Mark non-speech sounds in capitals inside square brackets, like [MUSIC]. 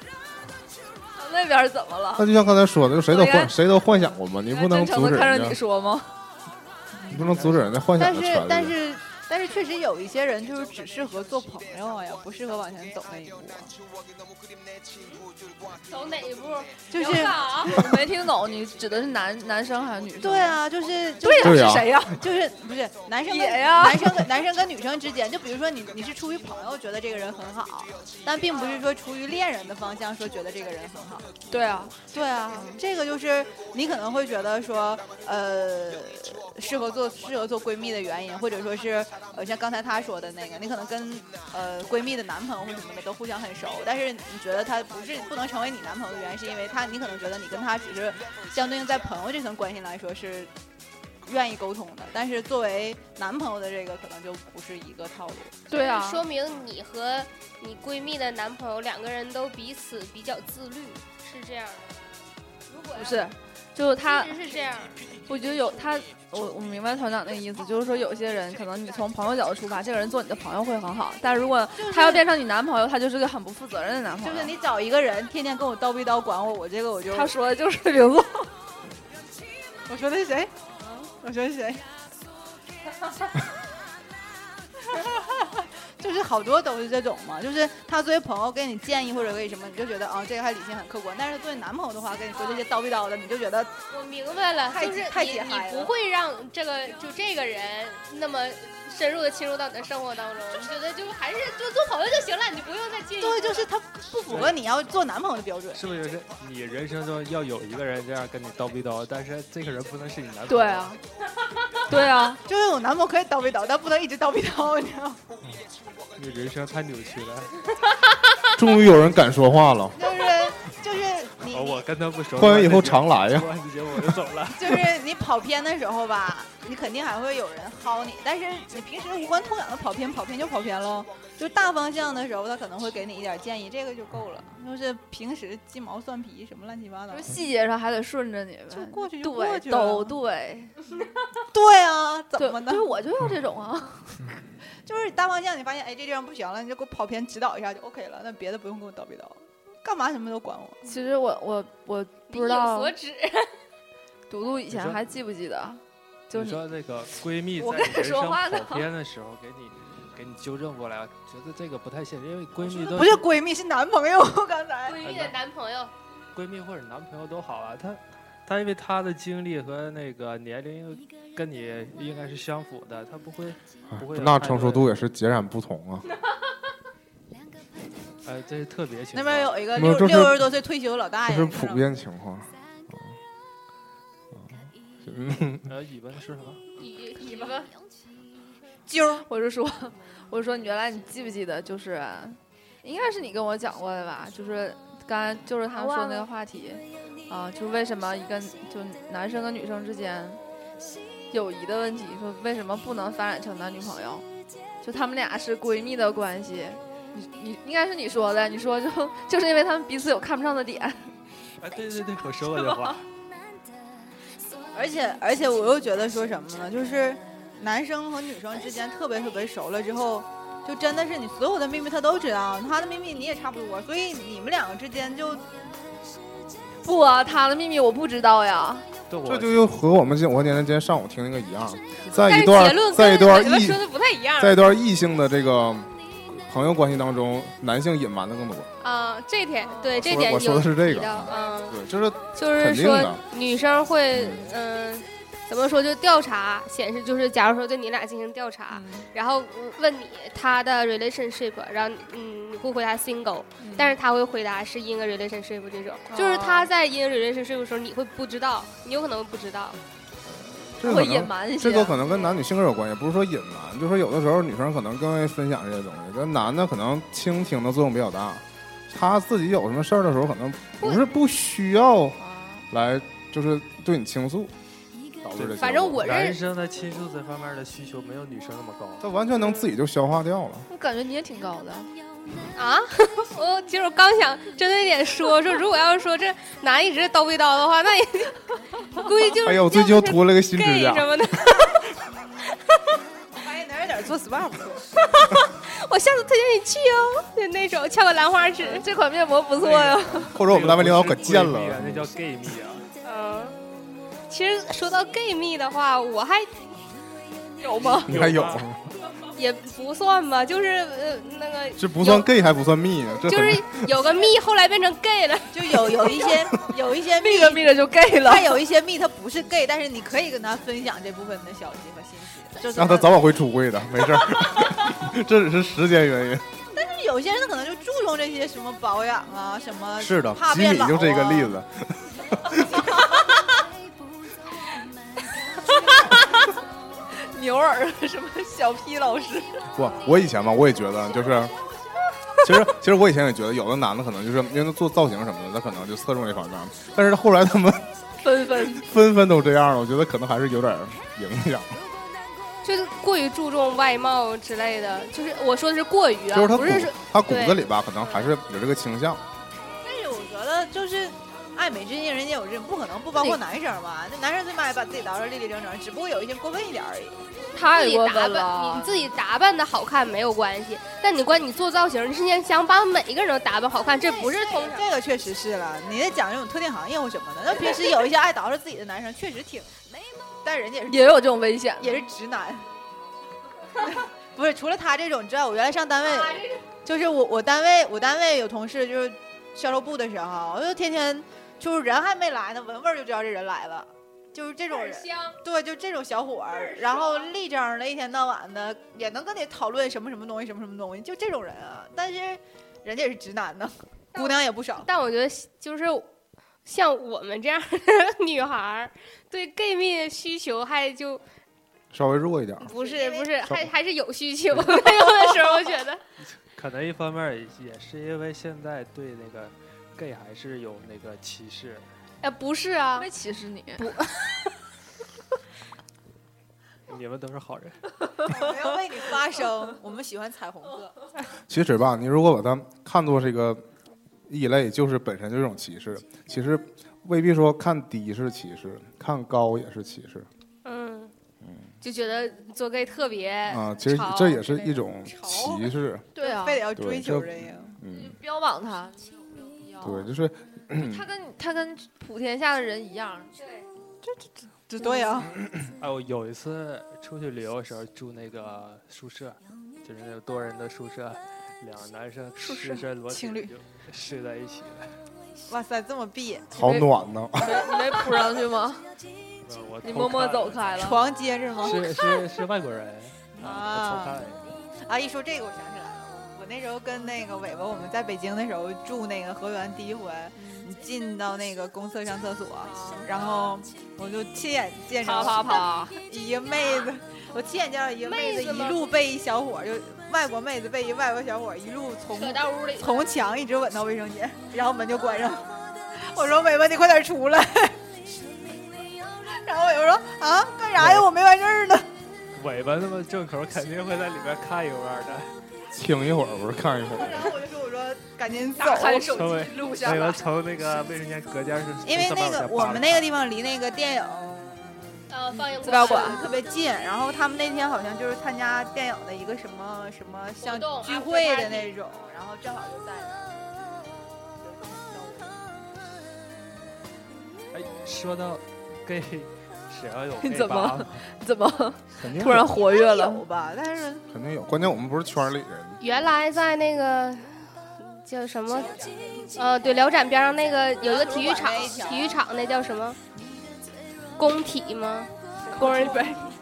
那边儿怎么了？那就像刚才说的，就谁都我该幻谁都幻想过嘛，你不能真诚阻止的看人着你家，说吗？ [LAUGHS] 你不能阻止人家幻想但的是权利。但是但是确实有一些人就是只适合做朋友啊，呀，不适合往前走那一步啊，走哪一步？就聊是啥啊我没听懂，你指的是男男生还是女生？对，啊，就是就对呀、是对呀是谁呀、 [LAUGHS] 就是不是男生跟也呀男生跟男生跟女生之间，就比如说你你是出于朋友觉得这个人很好，但并不是说出于恋人的方向说觉得这个人很好。对啊，对啊，这个就是你可能会觉得说，呃，适合做适合做闺蜜的原因，或者说是呃像刚才她说的那个，你可能跟呃闺蜜的男朋友或什么的都互相很熟，但是你觉得他不是不能成为你男朋友的原因，是因为他你可能觉得你跟他只是相对应在朋友这层关系来说是。呃愿意沟通的，但是作为男朋友的这个可能就不是一个套路。 [LAUGHS] 对啊，说明你和你闺蜜的男朋友两个人都彼此比较自律，是这样的。如果不要是，就是他，一直是这样，我觉得有他，我我明白团长那个意思，就是说有些人可能你从朋友角度出发，这个人做你的朋友会很好，但如果就是他要变成你男朋友，他就是个很不负责任的男朋就友。是你找一个人天天跟我叨逼叨管我，我这个我就他说的就是名 [LAUGHS] 字，我说的是谁？ [LAUGHS] 我说的是谁？就是好多都是这种嘛，就是他作为朋友给你建议或者给你什么，你就觉得啊、这个还理性很客观，但是作为男朋友的话，跟你说这些叨逼叨的，你就觉得我明白了，太就是解太你解嗨你不了会让这个就这个人那么深入的侵入到你的生活当中，你觉得就还是就做朋友就行了，你不用再介意。对，就是他不符合你要做男朋友的标准。是不是就是你人生中要有一个人这样跟你叨逼叨，但是这个人不能是你男朋友？对啊，对啊，就是我男朋友可以叨逼叨，但不能一直叨逼叨，你知道吗？你人生太扭曲了。终于有人敢说话了，就是就是 [LAUGHS] 你 [LAUGHS] 哦，我跟他不熟。欢迎以后常来呀说。完这节目我就走了。就是你跑偏的时候吧， [LAUGHS] 你肯定还会有人薅你，但是你平时无关痛痒的跑偏，跑偏就跑偏喽。就大方向的时候，他可能会给你一点建议，这个就够了。就是平时鸡毛蒜皮什么乱七八糟就，是细节上还得顺着你呗，就过去就过对，去都了。对，对啊，怎对么，的对，？我就要这种 [LAUGHS] 啊，就是大方向，你发现哎这地方不行了，你就给我跑偏指导一下就 OK 了，那别的不用跟我叨逼叨，干嘛什么都管我。其实我我我你不有知道，所指，嘟嘟以前你说还记不记得？就你是说那个闺蜜我在跟你你人说生话呢跑偏的时候，给你给你纠正过来，觉得这个不太现实，因为闺蜜都不是闺蜜，是男朋友。 [LAUGHS] 刚才闺蜜的男朋友，闺蜜或者男朋友都好啊，她她因为她的经历和那个年龄跟你应该是相符的，她不会不会有那太成熟多度也是截然不同啊！的，呃，这是特别情那况。边有一个没有六这是六十多岁退休老大这爷，是你看普到吗遍情况。嗯，呃，语文是什么？你你吧，揪儿我就说，我就说你原来你记不记得？就是应该是你跟我讲过的吧？就是刚才就是他说那个话题啊，就是为什么一个就男生跟女生之间友谊的问题，说为什么不能发展成男女朋友？就他们俩是闺蜜的关系。你你应该是你说的，你说就就是因为他们彼此有看不上的点， [LAUGHS] 哎，对对对，我说过这话。而且而且我又觉得说什么呢？就是男生和女生之间特别特别熟了之后，就真的是你所有的秘密他都知道，他的秘密你也差不多，所以你们两个之间就不啊，他的秘密我不知道呀。对，我这就又和我们今我和年年今天上午听那个一样，在一但是段结论在一跟段你们异说的不太一样。在一段异性的这个朋友关系当中，男性隐瞒的更多。啊、这点对这我点我说的是这有提个，到嗯。对，就是就是肯定的说女生会，嗯、怎么说就调查显示，就是假如说对你俩进行调查，然后嗯问你他的 relationship，然后嗯你会回答 single，、但嗯是他会回答是 in a relationship 这种，哦就是他在 in a relationship 的时候你会不知道，你有可能不知道，这个会可隐能 [LAUGHS] 瞒一些。这啊个可能跟男女性格有关系，不是说隐瞒，就是说有的时候女生可能更愿意分享这些东西，但男的可能倾听的作用比较大，他自己有什么事儿的时候，可能不是不需要来就是对你倾诉，导致这。反正我男认生在亲属这方面的需求没有女生那么高。他完全能自己就消化掉了。我感觉你也挺高的，啊， [LAUGHS] 我其实我刚想针对一点说说，如果要是说这男一直叨逼叨的话，那也估计就是哎呀，我最近又秃了个新 gay 指甲什，么的。哎哪有点 [LAUGHS] 做 SPA 不错，我下次推荐你去哦，就那种翘个兰花指，这款面膜不错哎呀。或者我们单位领导可贱了那个不是闺蜜啊，那叫 gay 蜜啊。嗯， [LAUGHS] 其实说到 gay 蜜的话，我还有吗？你还有有吧，也不算吧，就是呃那 [LAUGHS] 个这不算 gay 还不算蜜啊呢，这就很是有个蜜，后来变成 gay 了。就有有 [LAUGHS] 一些有一些密闭着闭着就 gay 了他。有一些密他不是 gay，但是你可以跟他分享这部分的消息和信息，就是让他早晚会出柜的，没事儿， [LAUGHS] 这只是时间原因。就是有些人他可能就注重这些什么保养啊，什么呃是的怕，吉变米老就这个啊 [LAUGHS] 例子。牛耳什么小 P 老师，不，我以前吧，我也觉得 [LAUGHS] 就是，其实其实我以前也觉得，有的男的可能就是因为他做造型什么的，他可能就侧重这方面。但是后来 [LAUGHS] 他们纷纷纷纷都这样了，我觉得可能还是有点影响，就是过于注重外貌之类的，就是我说的是过于啊，就是他不是说骨他骨子里吧，可能还是有这个倾向。但是我觉得就是爱美之心，人皆有之，不可能不包括男生吧？那男生最起码也把自己捯饬立立整整，只不过有一些过分一点而已。太自己过打分扮，你了。自己打扮的好看没有关系，但你关你做造型，你是想想把每一个人都打扮好看，这不是通常。这个确实是了，你得讲这种特定行业或什么的。那平时有一些爱捯饬自己的男生，确实挺，但人家也是也有这种危险，也是直男。 [LAUGHS] 不是除了他这种之外，我原来上单位，哎就是我我单位我单位有同事就是销售部的时候，我就天天就是人还没来呢，闻味儿就知道这人来了，就是这种人。香，对，就这种小伙儿，啊然后立正的，一天到晚的也能跟你讨论什么什么东西，什么什么东西，就这种人啊。但是人家也是直 [LAUGHS] 男呢，姑娘也不少。但我觉得就是像我们这样的女孩儿，对 gay 蜜的需求还就稍微弱一点儿。不因是为不是，少还还是有需求 [LAUGHS] 的。有的时候我觉得，可能一方面儿也也是因为现在对那个 gay 还是有那个歧视，哎，不是啊，没歧视你，你们都是好人。我要为你发声，我们喜欢彩虹色。哦其实吧，你如果把它看作这个异类，就是本身就这种歧视。其实未必说看低是歧视，看高也是歧视嗯，就觉得做 gay 特别啊。其实哎潮这也之是类一的种潮歧视，对啊非，得要对追这求人家。嗯，标榜他，对，就是他跟他跟普天下的人一 [LAUGHS] 样，这对啊呀，嗯哎，我有一次出去旅游的时候住那个宿舍，就是那个多人的宿舍，两个男生赤身裸体情侣就睡在一起了。 [LAUGHS] 哇塞，这么闭，好暖呐。你没你没扑上去吗？嗯我你偷默默看走了，开了。床接着吗？是是是外国人我偷看啊了一眼啊！一说这个，我想起来了，我那时候跟那个伟伟，我们在北京的时候住那个河源，第一回嗯你进到那个公厕上厕所，然后我就亲眼见着啊啪啪啪！一个妹子，我亲眼见到一个妹子妹子一吗路被一小伙儿，就外国妹子被一外国小伙儿一路从扯到屋里，从墙一直吻到卫生间，然后门就关上了。我说伟伟，你快点出来。然后伟伟说啊，干啥呀？我没完事儿呢。尾巴那么正口，肯定会在里边看一会儿的。听一会儿不是看一会儿，然后我就说我说赶紧走打，开手稍微机录下尾来巴。从那个卫生间隔间是，因为是那个300我们那个地方离那个电影呃，放映资料馆馆特别近，然后他们那天好像就是参加电影的一个什么什么像活动聚会 after 的 party 那种，然后正好就在哎，说到 gay，只 [LAUGHS] 要有 gay 怎么吧怎 [LAUGHS] 么肯定有突然活跃了？ [LAUGHS] 有吧，但是肯定有。关键我们不是圈里人，原来在那个叫什么？呃，对，辽展边上那个有一个体育场那一，条体育场那叫什么？工体吗？工人